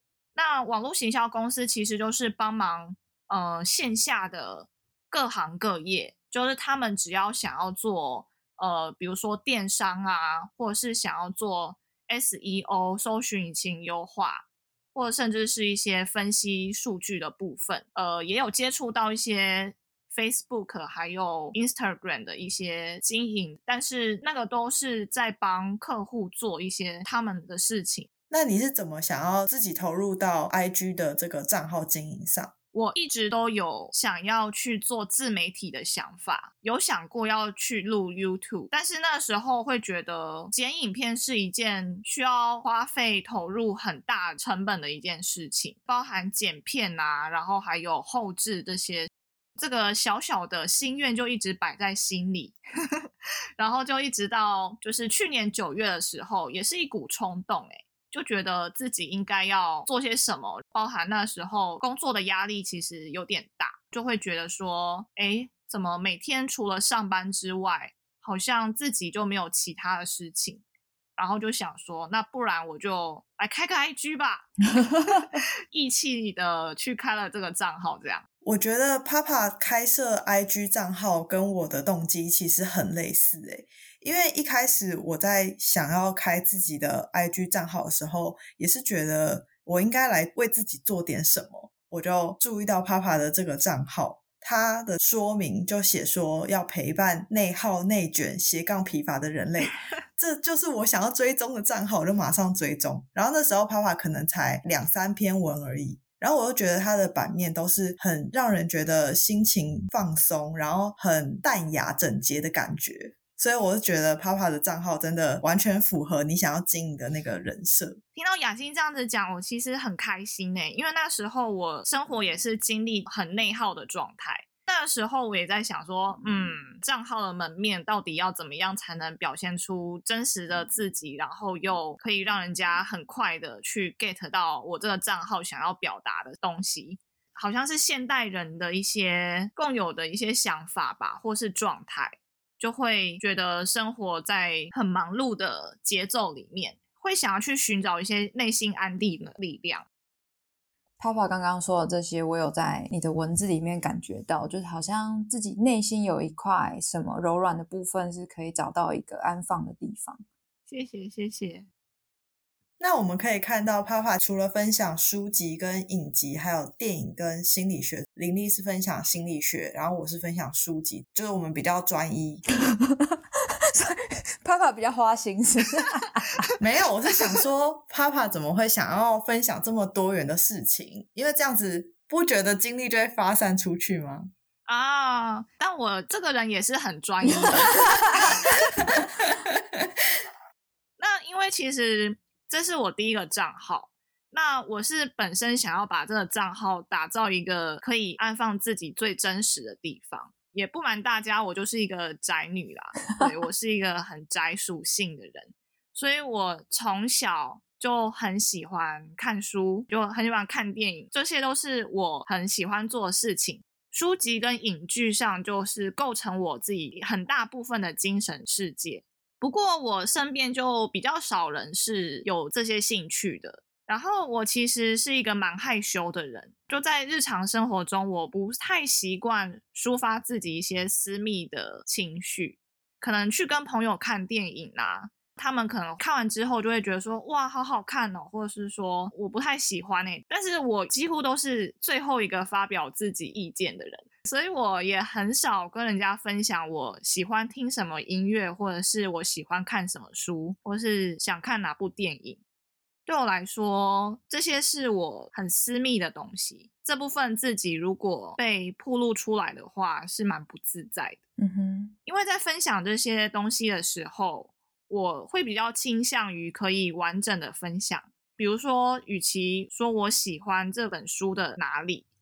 那网络行销公司其实就是帮忙。呃，线下的各行各业，就是他们只要想要做呃，比如说电商啊，或者是想要做 SEO 搜寻引擎优化，或者甚至是一些分析数据的部分，呃，也有接触到一些 Facebook 还有 Instagram 的一些经营，但是那个都是在帮客户做一些他们的事情。那你是怎么想要自己投入到 IG 的这个账号经营上？我一直都有想要去做自媒体的想法，有想过要去录 YouTube，但是那时候会觉得剪影片是一件需要花费投入很大成本的一件事情，包含剪片啊，然后还有后置这些，这个小小的心愿就一直摆在心里，然后就一直到就是去年九月的时候，也是一股冲动，哎。就觉得自己应该要做些什么，包含那时候工作的压力其实有点大，就会觉得说，哎，怎么每天除了上班之外，好像自己就没有其他的事情，然后就想说，那不然我就来开个 IG 吧，义气的去开了这个账号，这样。我觉得 Papa 开设 IG 账号跟我的动机其实很类似，诶因为一开始我在想要开自己的 IG 账号的时候，也是觉得我应该来为自己做点什么。我就注意到 Papa 的这个账号，他的说明就写说要陪伴内耗、内卷、斜杠疲乏的人类，这就是我想要追踪的账号，我就马上追踪。然后那时候 Papa 可能才两三篇文而已，然后我又觉得它的版面都是很让人觉得心情放松，然后很淡雅整洁的感觉。所以我是觉得 Papa 的账号真的完全符合你想要经营的那个人设。听到雅欣这样子讲，我其实很开心呢，因为那时候我生活也是经历很内耗的状态。那时候我也在想说，嗯，账号的门面到底要怎么样才能表现出真实的自己，然后又可以让人家很快的去 get 到我这个账号想要表达的东西，好像是现代人的一些共有的一些想法吧，或是状态。就会觉得生活在很忙碌的节奏里面，会想要去寻找一些内心安定的力量。泡泡刚刚说的这些，我有在你的文字里面感觉到，就是好像自己内心有一块什么柔软的部分，是可以找到一个安放的地方。谢谢，谢谢。那我们可以看到，Papa 除了分享书籍跟影集，还有电影跟心理学。林丽是分享心理学，然后我是分享书籍，就是我们比较专一。Papa 比较花心思，没有，我是想说，Papa 怎么会想要分享这么多元的事情？因为这样子不觉得精力就会发散出去吗？啊，但我这个人也是很专一的。那因为其实。这是我第一个账号，那我是本身想要把这个账号打造一个可以安放自己最真实的地方。也不瞒大家，我就是一个宅女啦，对我是一个很宅属性的人，所以我从小就很喜欢看书，就很喜欢看电影，这些都是我很喜欢做的事情。书籍跟影剧上就是构成我自己很大部分的精神世界。不过我身边就比较少人是有这些兴趣的。然后我其实是一个蛮害羞的人，就在日常生活中，我不太习惯抒发自己一些私密的情绪。可能去跟朋友看电影啊，他们可能看完之后就会觉得说：“哇，好好看哦！”或者是说：“我不太喜欢诶。”但是我几乎都是最后一个发表自己意见的人。所以我也很少跟人家分享我喜欢听什么音乐，或者是我喜欢看什么书，或是想看哪部电影。对我来说，这些是我很私密的东西。这部分自己如果被曝露出来的话，是蛮不自在的。嗯哼，因为在分享这些东西的时候，我会比较倾向于可以完整的分享，比如说，与其说我喜欢这本书的哪里，